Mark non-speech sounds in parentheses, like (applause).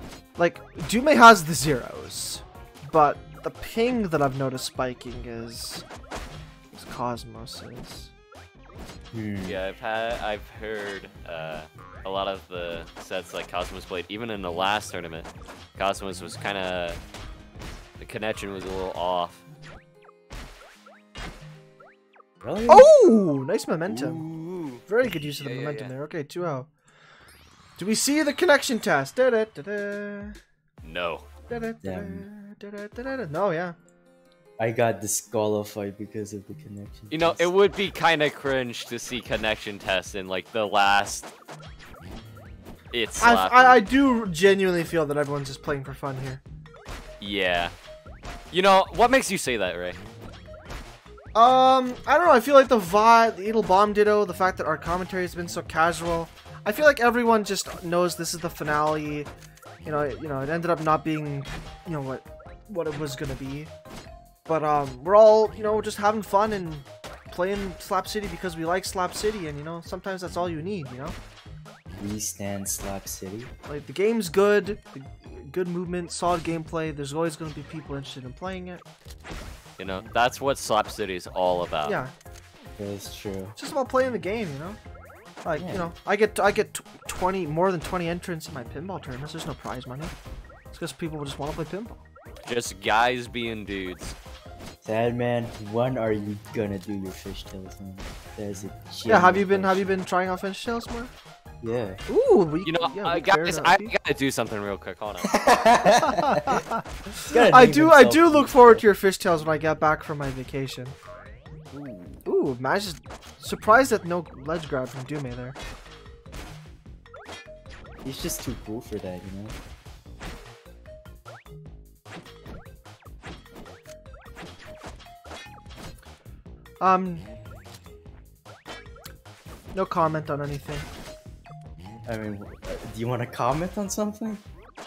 like Doomé has the zeros, but the ping that I've noticed spiking is is Cosmos's. Hmm. Yeah, I've had, I've heard uh, a lot of the sets like Cosmos played, even in the last tournament. Cosmos was kind of the connection was a little off. Really? Oh, nice momentum. Ooh. Very good use of the Yeah, yeah, momentum yeah. there. Okay, 2 0. Do we see the connection test? Da, da, da, da. No. Da, da, da, da, da, da, da, da. No, yeah. I got disqualified because of the connection. You know, test. it would be kind of cringe to see connection tests in like the last. It's I, I, I do genuinely feel that everyone's just playing for fun here. yeah. You know what makes you say that, Ray? Um, I don't know. I feel like the vibe, the Edel Bomb Ditto, the fact that our commentary has been so casual. I feel like everyone just knows this is the finale. You know, you know, it ended up not being, you know, what what it was gonna be. But um, we're all, you know, just having fun and playing Slap City because we like Slap City, and you know, sometimes that's all you need. You know, we stand Slap City. like the game's good, the- good movement, solid gameplay. There's always gonna be people interested in playing it. You know, that's what Slap City is all about. Yeah, That's true. It's just about playing the game, you know. Like Yeah. you know, I get I get twenty more than twenty entrants in my pinball tournaments. There's no prize money. It's because people just want to play pinball. Just guys being dudes. Sad man, when are you gonna do your fishtails, man? There's a Yeah, have you genuine been have you been trying out Finch Tales more? Yeah. Ooh, we, You know, yeah, uh, we guys, I we- gotta do something real quick. Hold on. (laughs) (laughs) gotta I do I do look forward to your fishtails when I get back from my vacation. Ooh. Ooh, Maj is surprised that no ledge grab from Doomé there. He's just too cool for that, you know? Um, no comment on anything. I mean, uh, do you want to comment on something?